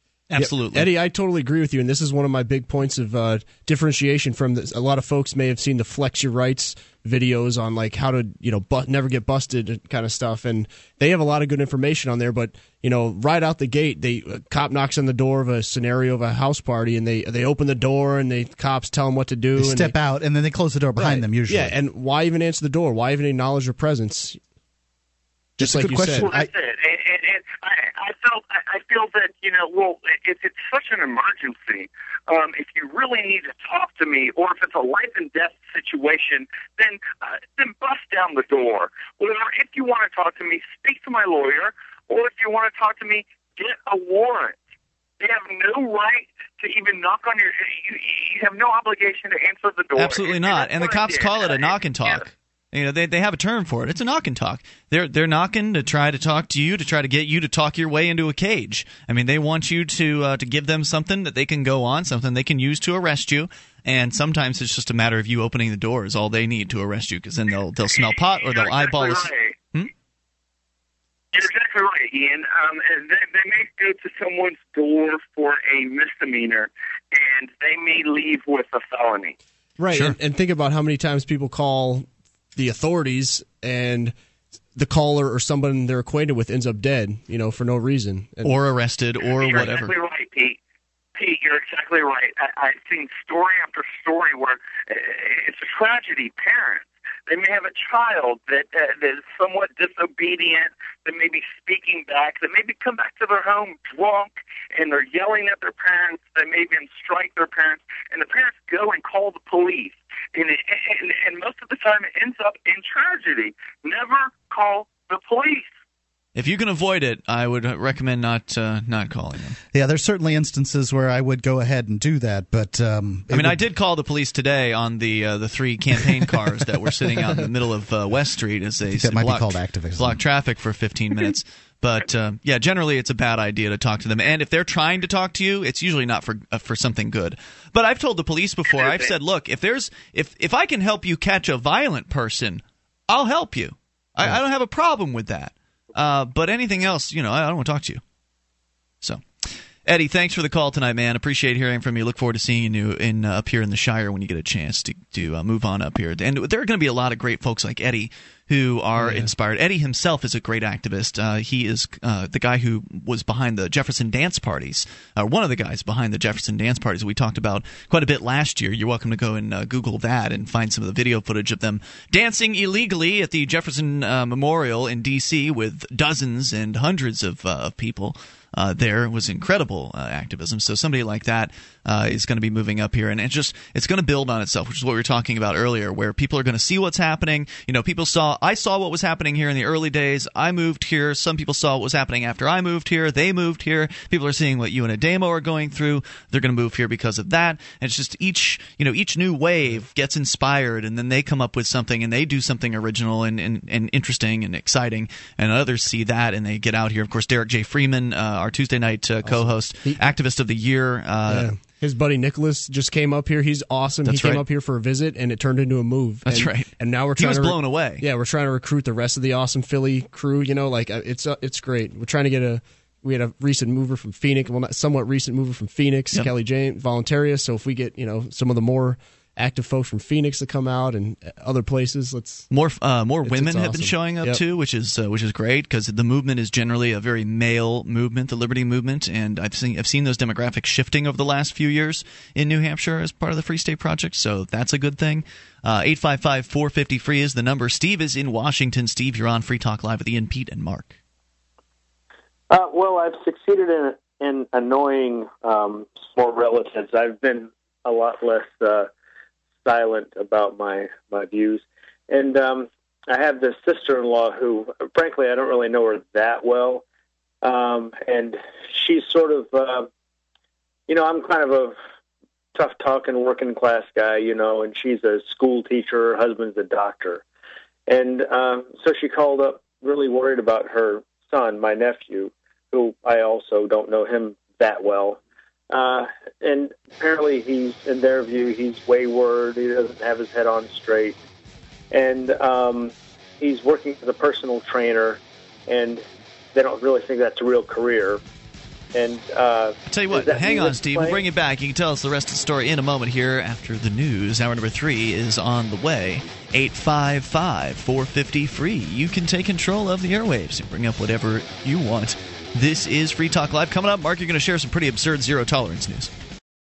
Absolutely. Yeah, Eddie, I totally agree with you, and this is one of my big points of uh, differentiation from this. A lot of folks may have seen the Flex Your Rights videos on like how to you know bu- never get busted kind of stuff, and they have a lot of good information on there. But you know, right out the gate, they a cop knocks on the door of a scenario of a house party, and they they open the door, and the cops tell them what to do. They and step out and then they close the door behind Right. them usually. Yeah, and why even answer the door? Why even acknowledge your presence? Just That's a like good you question. said. Well, that's it. And, I, I felt, I I feel that you know, well, if it's such an emergency, um, if you really need to talk to me, or if it's a life and death situation, then uh, then bust down the door. Or if you want to talk to me, speak to my lawyer. Or if you want to talk to me, get a warrant. They have no right to even knock on your. You, you have no obligation to answer the door. Absolutely not. And the cops call it a knock and talk. You know, they they have a term for it. It's a knock and talk. They're they're knocking to try to talk to you to try to get you to talk your way into a cage. I mean, they want you to uh, to give them something that they can go on, something they can use to arrest you. And sometimes it's just a matter of you opening the door is all they need to arrest you, because then they'll they'll smell pot or they'll You're eyeball exactly right. You're exactly right, Ian. Um, they, they may go to someone's door for a misdemeanor, and they may leave with a felony. Right. And, and think about how many times people call the authorities and the caller or someone they're acquainted with ends up dead, you know, for no reason. And- or arrested or you're whatever. exactly right, Pete. Pete, you're exactly right. I, I've seen story after story where uh, it's a tragedy. Parents, they may have a child that uh, that is somewhat disobedient, that may be speaking back, that maybe come back to their home drunk, and they're yelling at their parents. They may even strike their parents, and the parents go and call the police. And, it, and and most of the time, it ends up in tragedy. Never call the police. If you can avoid it, I would recommend not uh, not calling them. Yeah, there's certainly instances where I would go ahead and do that, but um, I mean, I did call the police today on the uh, the three campaign cars that were sitting out in the middle of uh, West Street as they that might be called activism. blocked traffic for 15 minutes. But uh, yeah, generally it's a bad idea to talk to them, and if they're trying to talk to you, it's usually not for uh, for something good. But I've told the police before. I've said, look, if there's if if I can help you catch a violent person, I'll help you. I, I don't have a problem with that. Uh, but anything else, you know, I, I don't want to talk to you. So. Eddie, thanks for the call tonight, man. Appreciate hearing from you. Look forward to seeing you in uh, up here in the Shire when you get a chance to to uh, move on up here. And there are going to be a lot of great folks like Eddie who are yeah. inspired. Eddie himself is a great activist. Uh, he is uh, the guy who was behind the Jefferson dance parties, uh, one of the guys behind the Jefferson dance parties we talked about quite a bit last year. You're welcome to go and uh, Google that and find some of the video footage of them dancing illegally at the Jefferson uh, Memorial in D.C. with dozens and hundreds of uh, people there was incredible uh, activism. So somebody like that uh, is going to be moving up here, and it's just it's going to build on itself, which is what we were talking about earlier, where people are going to see what's happening. You know, people saw I saw what was happening here in the early days. I moved here. Some people saw what was happening after I moved here. They moved here. People are seeing what you and Ademo are going through. They're going to move here because of that. And it's just each you know each new wave gets inspired, and then they come up with something, and they do something original and, and, and interesting and exciting, and others see that and they get out here. Of course, Derrick J. Freeman, uh, our Tuesday night uh, co-host, activist of the year. Uh, Yeah. His buddy Nicholas just came up here. He's awesome. That's he came right. up here for a visit, and it turned into a move. That's And- right. And now we're He trying was to re- blown away. Yeah, we're trying to recruit the rest of the awesome Philly crew. You know, like uh, it's uh, it's great. We're trying to get a. We had a recent mover from Phoenix, well, not somewhat recent mover from Phoenix, Yep. Kelly Jane Voluntaria. So if we get you know some of the more active folks from Phoenix to come out and other places, let's More uh, more It's- women it's have been showing up Yep. too, which is uh, which is great because the movement is generally a very male movement, the Liberty movement, and I've seen I've seen those demographics shifting over the last few years in New Hampshire as part of the Free State Project, so that's a good thing. Uh, Eight five five four fifty free is the number. Steve is in Washington. Steve, you're on Free Talk Live with Ian, Pete, and Mark. Uh, well, I've succeeded in in annoying um, more relatives. I've been a lot less uh, silent about my my views, and um, I have this sister-in-law who, frankly, I don't really know her that well, um, and she's sort of, uh, you know, I'm kind of a tough talking working class guy, you know, and she's a school teacher. Her husband's a doctor, and um, so she called up really worried about her son, my nephew, who I also don't know him that well. Uh, and apparently, he's in their view, he's wayward. He doesn't have his head on straight, and um, he's working as a personal trainer, and they don't really think that's a real career. And uh, tell you what, hang on, Steve. We'll bring it back. You can tell us the rest of the story in a moment here after the news. Hour number three is on the way. 855 450 free. You can take control of the airwaves and bring up whatever you want. This is Free Talk Live. Coming up, Mark, you're going to share some pretty absurd zero tolerance news.